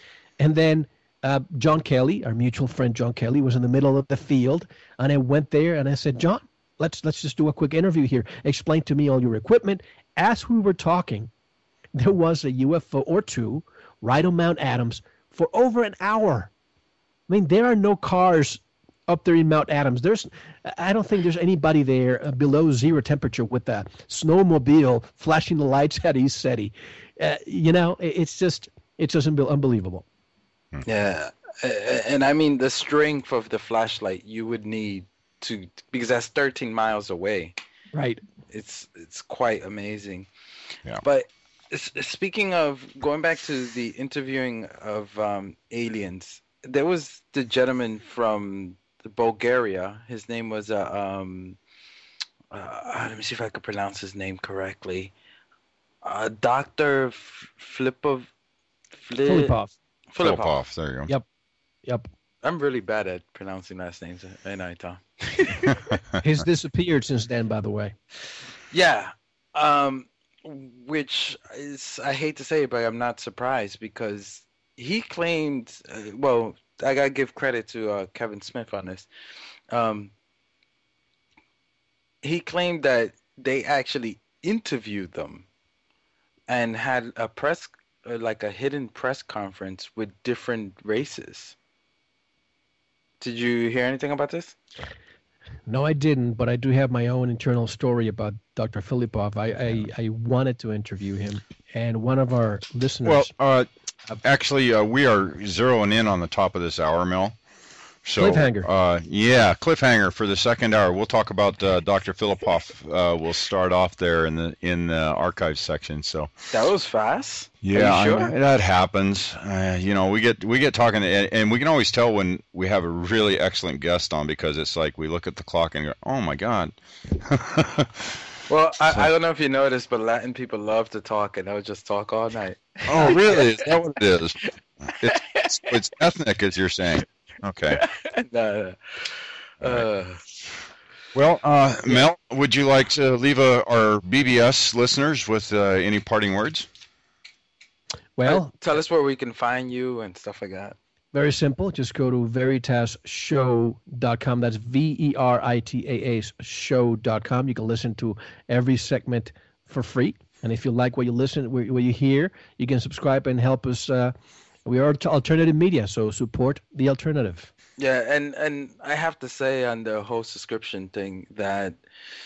And then uh, John Kelly, our mutual friend John Kelly, was in the middle of the field, and I went there and I said, John, let's let's just do a quick interview here. Explain to me all your equipment. As we were talking, there was a UFO or two right on Mount Adams for over an hour. I mean, there are no cars up there in Mount Adams. There's, I don't think there's anybody there uh, below zero temperature with a snowmobile flashing the lights at ECETI. Uh, you know, it's just, it's just unbelievable. Yeah, and I mean the strength of the flashlight you would need to because that's 13 miles away. Right. It's it's quite amazing. Yeah. But speaking of going back to the interviewing of um, aliens, there was the gentleman from Bulgaria. His name was uh, um, uh, let me see if I could pronounce his name correctly. Uh, Doctor Flipov. Filipov. Filipov. There you go. Yep. Yep. I'm really bad at pronouncing last names. And I, Tom. He's disappeared since then, by the way. Yeah. Um, which is I hate to say it, but I'm not surprised because he claimed. Uh, well, I gotta give credit to uh, Kevin Smith on this. Um, he claimed that they actually interviewed them and had a press, uh, like a hidden press conference with different races. Did you hear anything about this? No, I didn't, but I do have my own internal story about Dr. Filipov. I, I, I wanted to interview him, and one of our listeners. Well, uh, actually, uh, we are zeroing in on the top of this hour, Mel. So, cliffhanger. Uh, yeah, cliffhanger for the second hour. We'll talk about uh, Dr. Filipov. Uh, we'll start off there in the in the archives section. So that was fast. Yeah, sure? I, that happens. Uh, you know, we get we get talking, and, and, we can always tell when we have a really excellent guest on because it's like we look at the clock and go, "Oh my god." well, I, so, I don't know if you noticed, but Latin people love to talk, and they'll just talk all night. Oh, really? Is that what it is? It's, it's ethnic, as you're saying. Okay. no, no. Uh, well, uh, Mel, would you like to leave a, our BBS listeners with uh, any parting words? Well, uh, tell us where we can find you and stuff like that. Very simple. Just go to veritasshow.com. That's V E R I T A S show.com. You can listen to every segment for free. And if you like what you listen, what you hear, you can subscribe and help us uh, we are alternative media, so support the alternative. Yeah, and and I have to say on the whole subscription thing that